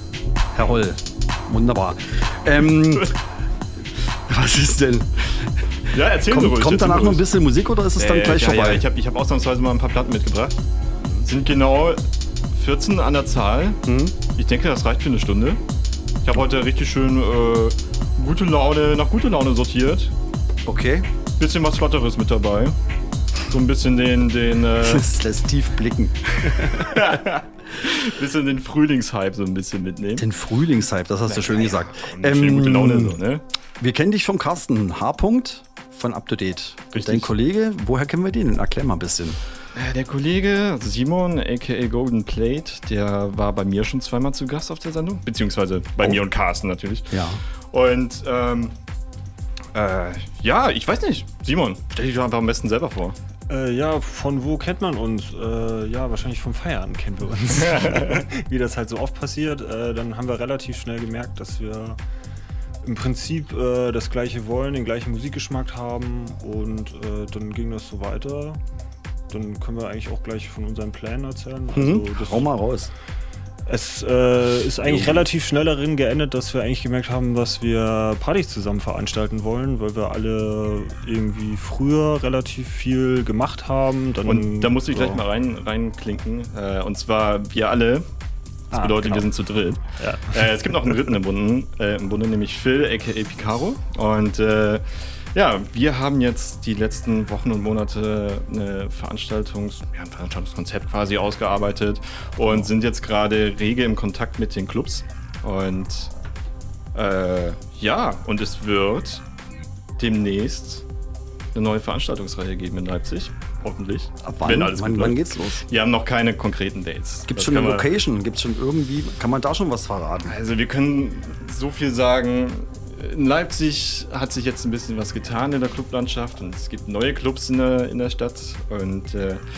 Herr Holl. Wunderbar. Ähm, was ist denn? Ja, erzählen Sie Kommt, ruhig. kommt danach noch ein bisschen Musik oder ist es dann Äh, gleich ja, vorbei? Ja, ich habe ich hab ausnahmsweise mal ein paar Platten mitgebracht. Sind genau 14 an der Zahl. Mhm. Ich denke, das reicht für eine Stunde. Ich habe heute richtig schön äh, gute Laune, nach gute Laune sortiert. okay. Bisschen was Flotteres mit dabei. So ein bisschen den, den, äh, Das lässt tief blicken. bisschen den Frühlingshype so ein bisschen mitnehmen. Den Frühlingshype, das hast du schön gesagt. Und schön gute Laune so, ne? Wir kennen dich vom Carsten H. -Punkt von Up to Date. Richtig. Dein Kollege, woher kennen wir den? Erklär mal ein bisschen. Äh, Der Kollege Simon, aka Golden Plate, der war bei mir schon zweimal zu Gast auf der Sendung. Beziehungsweise bei Oh. mir und Carsten natürlich. Ja. Und ähm, äh, ja, ich weiß nicht. Simon, stell dich doch einfach am besten selber vor. Äh, ja, von wo kennt man uns? Äh, ja, wahrscheinlich vom Feiern kennen wir uns. Wie das halt so oft passiert. Äh, dann haben wir relativ schnell gemerkt, dass wir im Prinzip äh, das gleiche wollen, den gleichen Musikgeschmack haben und äh, dann ging das so weiter. Dann können wir eigentlich auch gleich von unseren Plänen erzählen. Also das, Hau mal raus. Es äh, ist eigentlich relativ schnell darin geendet, dass wir eigentlich gemerkt haben, dass wir Partys zusammen veranstalten wollen, weil wir alle irgendwie früher relativ viel gemacht haben. Dann, Und da muss ich gleich ja. mal rein, reinklinken. Äh, und zwar wir alle. Das Ah, bedeutet, genau. wir sind zu dritt. Ja. Äh, es gibt noch einen dritten im Bunde, äh, im Bunde nämlich Phil, aka Picaro. Und äh, ja, wir haben jetzt die letzten Wochen und Monate eine Veranstaltungs-, ja, ein Veranstaltungskonzept quasi ausgearbeitet und sind jetzt gerade rege im Kontakt mit den Clubs. Und äh, ja, und es wird demnächst eine neue Veranstaltungsreihe geben in Leipzig. Hoffentlich. Ab wann, Wenn alles wann, wann geht's los? Wir haben noch keine konkreten Dates. Gibt es schon eine Location? Gibt es schon irgendwie, kann man da schon was verraten? Also wir können so viel sagen. In Leipzig hat sich jetzt ein bisschen was getan in der Clublandschaft und es gibt neue Clubs in der, in der Stadt und äh, ihr